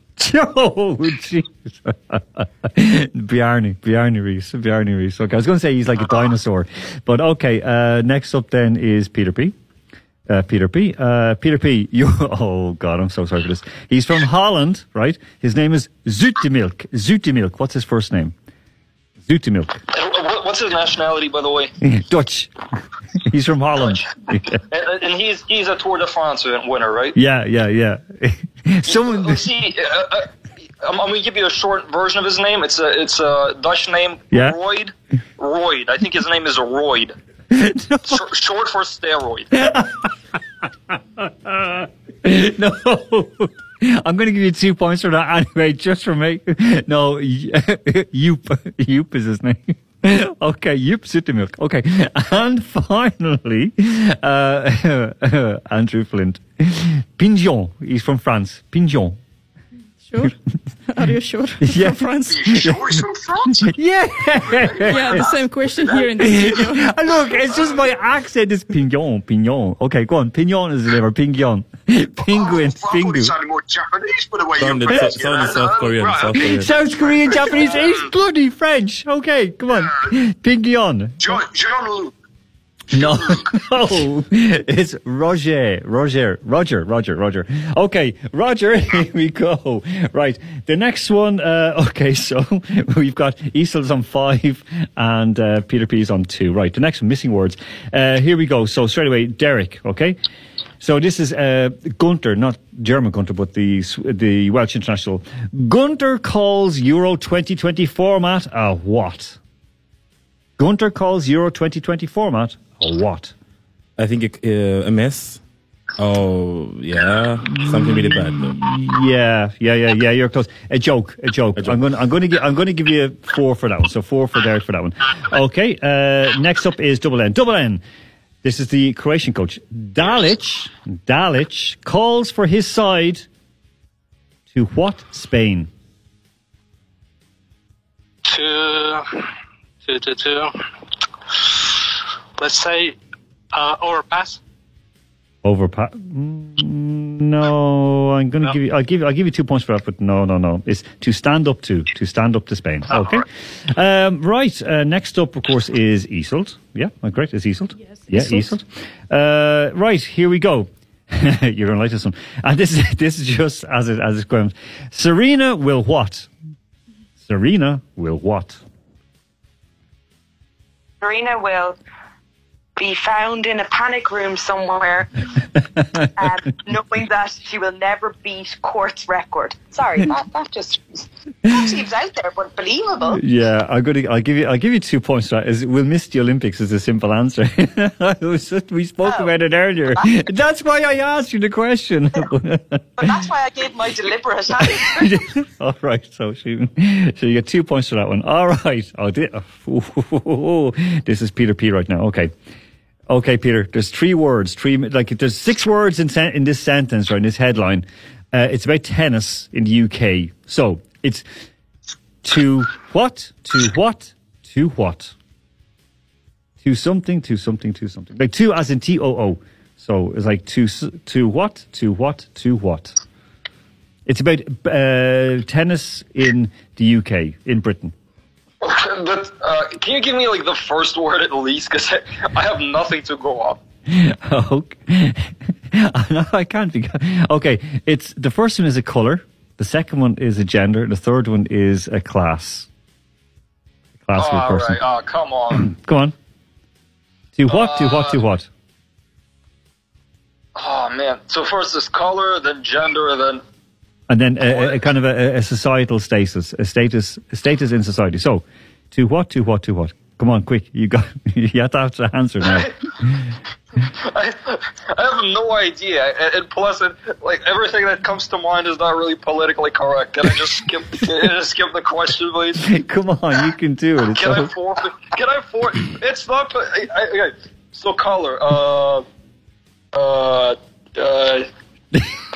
Joe, jeez. Bjarne, Bjarne Riis, Bjarne Riis. Okay, I was going to say he's like a dinosaur, but okay. Uh, next up then is Peter P. Uh, Peter P. Uh, Peter P. You. Oh God, I'm so sorry for this. He's from Holland, right? His name is Zoetemelk. Zoetemelk. What's his first name? And what- What's his nationality, by the way? Dutch. He's from Holland. And, and he's he's a Tour de France winner, right? Yeah, yeah, yeah. Someone. Let's see. Uh, uh, I'm, I'm going to give you a short version of his name. It's a it's a Dutch name. Yeah. Royd. Royd. I think his name is Royd. Short, short for steroid. no. I'm going to give you two points for that anyway, just for me. No, Joop. Joop is his name. Okay, Joop Zoetemelk. Okay. And finally, uh, Andrew Flint. Pignon. He's from France. Pignon. Sure. Are you sure? Yeah. From France. sure he's from France? Yeah. Yeah, the same question here in the studio. Uh, look, it's just my accent is pignon, pignon. Okay, go on. Pignon is the liver. Pignon. Oh, penguin, I thought penguin. it sounded more Japanese by the way Sounded, you so, it. sounded South Korean. Right, South. Korean. South Korean, Japanese, it's bloody French. Okay, come on. Pignon. John, John Luke. No, no, it's Roger, Roger, Roger, Roger, Roger. Okay, Roger, here we go. Right, the next one, uh, okay, so we've got Isolt's on five and uh, Peter P's on two. Right, the next one, missing words. Uh, here we go. So straight away, Derek, okay? So this is uh, Gunter, not German Gunter, but the the Welsh international. Gunter calls Euro 2020 format a what? Gunter calls Euro 2020 format a what? I think it, uh, a mess. Oh yeah, something really bad. Though. Yeah, yeah, yeah, yeah. You're close. A joke, a joke. I'm going. to I'm going to give. I'm going to give you a four for that one. So four for Derek for that one. Okay. Uh, next up is double N. Double N. This is the Croatian coach Dalic. Dalic calls for his side to what Spain? to to to to let's say uh, overpass. Overpass. No, I'm going to No. give you. I'll give. I'll give you two points for that. But no, no, no. It's to stand up to. To stand up to Spain. Oh, okay. Um, right. Uh, next up, of course, is Isolt. Yeah, great. Is Isolt? Yes. Yeah, Isolt. Isolt. Uh, right. Here we go. You're going to like this one. And this is this is just as it as it goes. Serena will what? Serena will what? Marina will be found in a panic room somewhere, um, knowing that she will never beat Court's record. Sorry, that, that just that seems out there, but believable. Yeah, I'm going to. I'll give you. I'll give you two points. Right. Is we'll miss the Olympics is a simple answer. Just- we spoke Oh. about it earlier. That's why I asked you the question. But that's why I gave my deliberate answer. All right, so she, so you get two points for that one. All right. Oh, this is Peter P right now. Okay. Okay, Peter. There's three words. Three like there's six words in sen- in this sentence, right? In this headline. Uh, it's about tennis in the UK. So it's to what? To what? To what? To something. To something. To something. Like to as in T O O. So it's like to to what? To what? To what? It's about uh, tennis in the UK, in Britain. But uh, can you give me like the first word at least? Because I, I have nothing to go off. okay. no, I can't be. Okay, it's the first one is a color. The second one is a gender. The third one is a class. A class oh, of a person. right. Oh, come on. Go on. Do what? Do what? Do what? oh man. So first is color, then gender, then And then a, a- kind of a, a societal status, a status, a status in society. So, to what? To what? To what? Come on, quick! You got. You have to have to answer now. I, I have no idea. And, and plus, it, like everything that comes to mind is not really politically correct. Can I just skip? can I just skip the question, please? Come on, you can do it. It's Can I so- forfeit? Can I for? It's not. I, I, okay. So color. Uh. Uh. Uh.